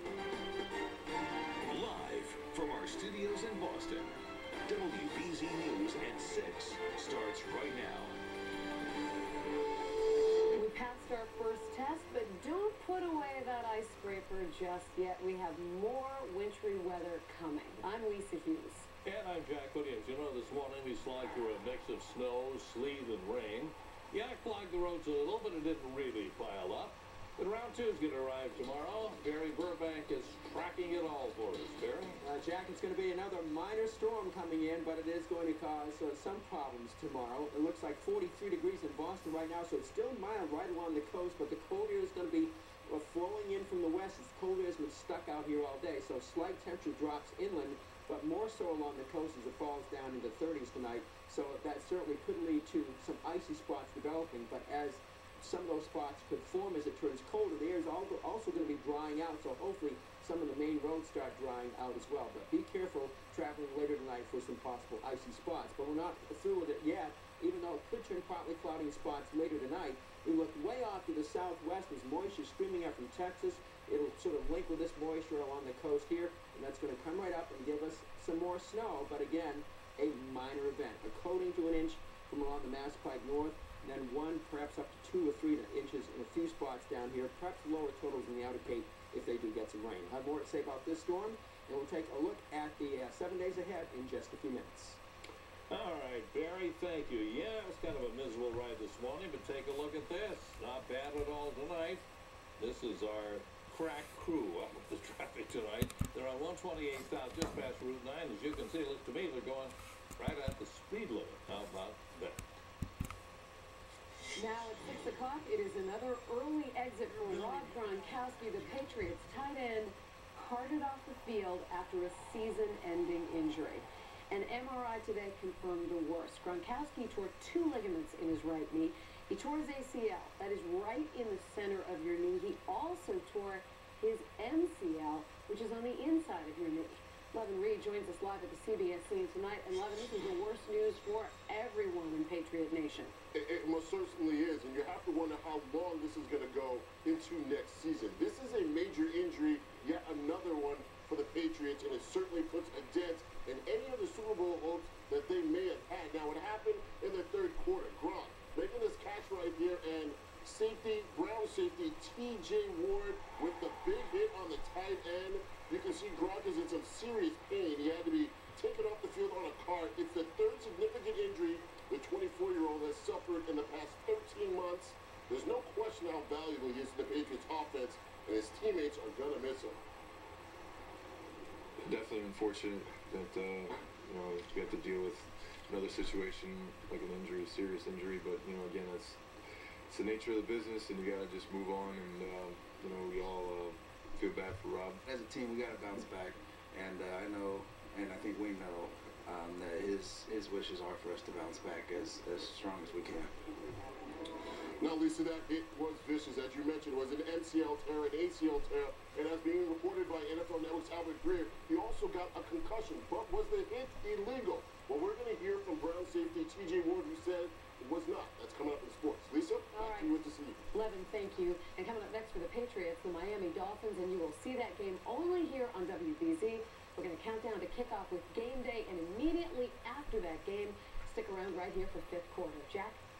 studios in Boston, WBZ News at 6 starts right now. We passed our first test, but don't put away that ice scraper just yet. We have more wintry weather coming. I'm Lisa Hughes. And I'm Jack Williams. You know, this morning we slogged through a mix of snow, sleet, and rain. Yeah, it clogged the roads a little, but it didn't really pile up. But round two is going to arrive tomorrow. Barry Burbank is tracking it all for us. Barry? Uh, Jack, it's going to be another minor storm coming in, but it is going to cause uh, some problems tomorrow. It looks like 43 degrees in Boston right now, so it's still mild right along the coast, but the cold air is going to be uh, flowing in from the west. It's cold air has been stuck out here all day, so slight temperature drops inland, but more so along the coast as it falls down into the 30s tonight. So that certainly could lead to some icy spots developing, but as some of those spots could form as it turns colder. The air is also going to be drying out, so hopefully some of the main roads start drying out as well. But be careful traveling later tonight for some possible icy spots. But we're not through with it yet, even though it could turn partly cloudy in spots later tonight. We look way off to the southwest as moisture streaming up from Texas. It'll sort of link with this moisture along the coast here, and that's going to come right up and give us some more snow. But again, a minor event. A coating to an inch from along the Mass Pike North, and then one, perhaps up to two or three inches in a few spots down here, perhaps lower totals in the outer Cape if they do get some rain. I'll have more to say about this storm, and we'll take a look at the uh, seven days ahead in just a few minutes. All right, Barry, thank you. Yeah, it was kind of a miserable ride this morning, but take a look at this. Not bad at all tonight. This is our crack crew up with the traffic tonight. They're on 128 south, just past Route 9. As you can see, to me they're going right at the speed limit. How about that? Now at 6 o'clock, it is another early exit for Rob Gronkowski, the Patriots tight end, carted off the field after a season-ending injury. An MRI today confirmed the worst. Gronkowski tore two ligaments in his right knee. He tore his ACL. That is right in the center of your knee. He also tore his MCL, which is on the inside of your knee. Levan Reid joins us live at the CBS scene tonight. And Levan, this is the worst news for everyone in Patriot Nation. It, it most certainly is, and you have to wonder how long this is going to go into next season. This is a major injury, yet another one for the Patriots, and it certainly puts a dent in any of the Super Bowl hopes that they may have had. Now, what happened in the third quarter? Gronk making this catch right here, and safety, Brown safety, T.J. Ward with the big hit on the tight end. You can see Gronk is in some serious pain. He had to be taken off the field on a cart. It's the third significant injury the 24-year-old has suffered in the past 13 months. There's no question how valuable he is to the Patriots offense, and his teammates are going to miss him. Definitely unfortunate that, uh, you know, you have to deal with another situation like an injury, a serious injury, but, you know, again, that's it's the nature of the business, and you got to just move on, and, uh, you know, we all... Uh, feel bad for Rob. As a team, we got to bounce back, and uh, I know, and I think we know um, that his his wishes are for us to bounce back as as strong as we can. Now, Lisa, that hit was vicious. As you mentioned, was an MCL tear, an ACL tear, and as being reported by NFL Network's Albert Breer, he also got a concussion. But was the hit illegal? Well, we're going to hear from Brown safety T.J. Ward, who said it was not. That's coming up in sports. Lisa, All back right. to you with the scene. Levan, thank you. And coming up next for the Patriots, the Miami Dolphins, and you will see that game only here on WBZ. We're going to count down to kickoff with game day, and immediately after that game, stick around right here for fifth quarter. Jack?